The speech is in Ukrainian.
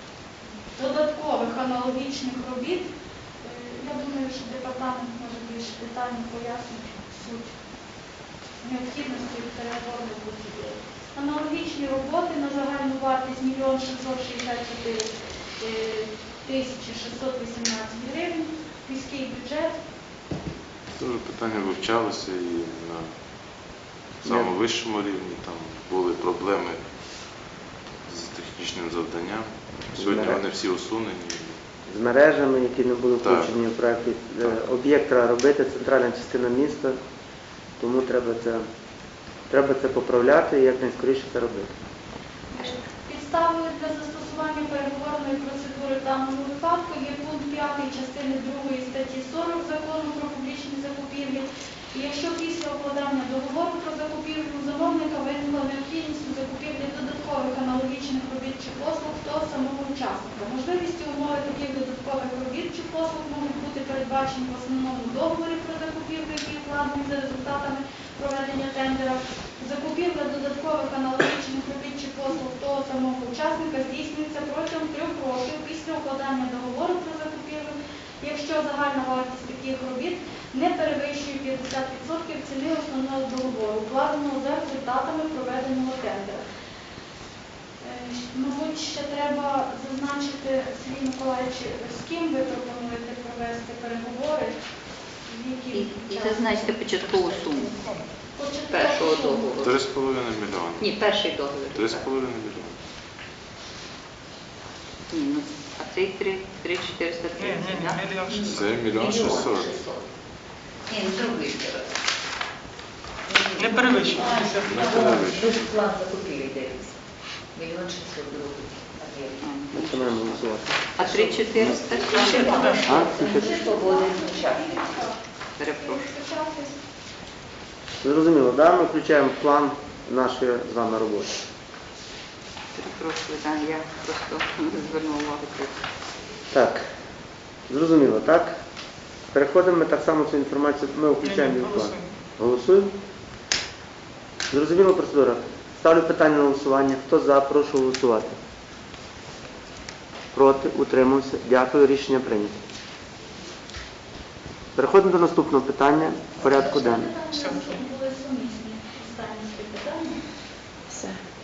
додаткових аналогічних робіт. Е, Я думаю, що департамент може більш детально пояснити суть необхідності переговорної процедури. Аналогічні роботи на загальну вартість 1 664 е, тисячі 618 гривень, міський бюджет. Вже питання вивчалося і на самому вищому рівні там були проблеми з технічним завданням. Сьогодні вони всі усунені. З мережами, які не були Так. включені в проєкті. Е, Об'єкт треба робити, центральна частина міста, тому треба це, треба це поправляти і якнайскоріше це робити. Підставою для застосування переговорної процедури в даному випадку є пункт 5 частини 2 статті 40 закону про публічні закупівлі. Якщо після укладання договору про закупівлю замовника виникла необхідність у закупівлі додаткових аналогічних робіт чи послуг того самого учасника. Можливість умови таких додаткових робіт чи послуг можуть бути передбачені в основному договорі про закупівлю, який укладений за результатами проведення тендера. Закупівля додаткових аналогічних робіт чи послуг того самого учасника здійснюється протягом трьох років після укладання договору про закупівлю, якщо загальна вартість таких робіт не перевищує 50% ціни основного договору, укладеного за результатами проведеного тендера. Е, Мабуть, ще треба зазначити, Сергій Миколаївич, з ким ви пропонуєте провести переговори, в І, який і зазначте початкову суму першого договору. 3,5 мільйони. Ні, перший договір. 3,5 мільйони. Ні, ну, а цей 3, 3 430, Ні, ні, ні, так? мільйон шістсот. Це мільйон 600. Ні, не зробив. Не перевищує. Не перевищує. Дуже план закупівлі дивиться. Мільйон шістсот другий. Починаємо голосувати. А 3 400? А? Перепрошую. Зрозуміло, да? Ми включаємо в план нашої з вами роботи. Перепрошую, да, я просто звернула увагу. Так, зрозуміло, так? Переходимо ми так само цю інформацію, ми включаємо її в план. Голосуємо? Зрозуміла процедура. Ставлю питання на голосування. Хто за, прошу голосувати. Проти, утримався. Дякую, рішення прийнято. Переходимо до наступного питання порядку денного.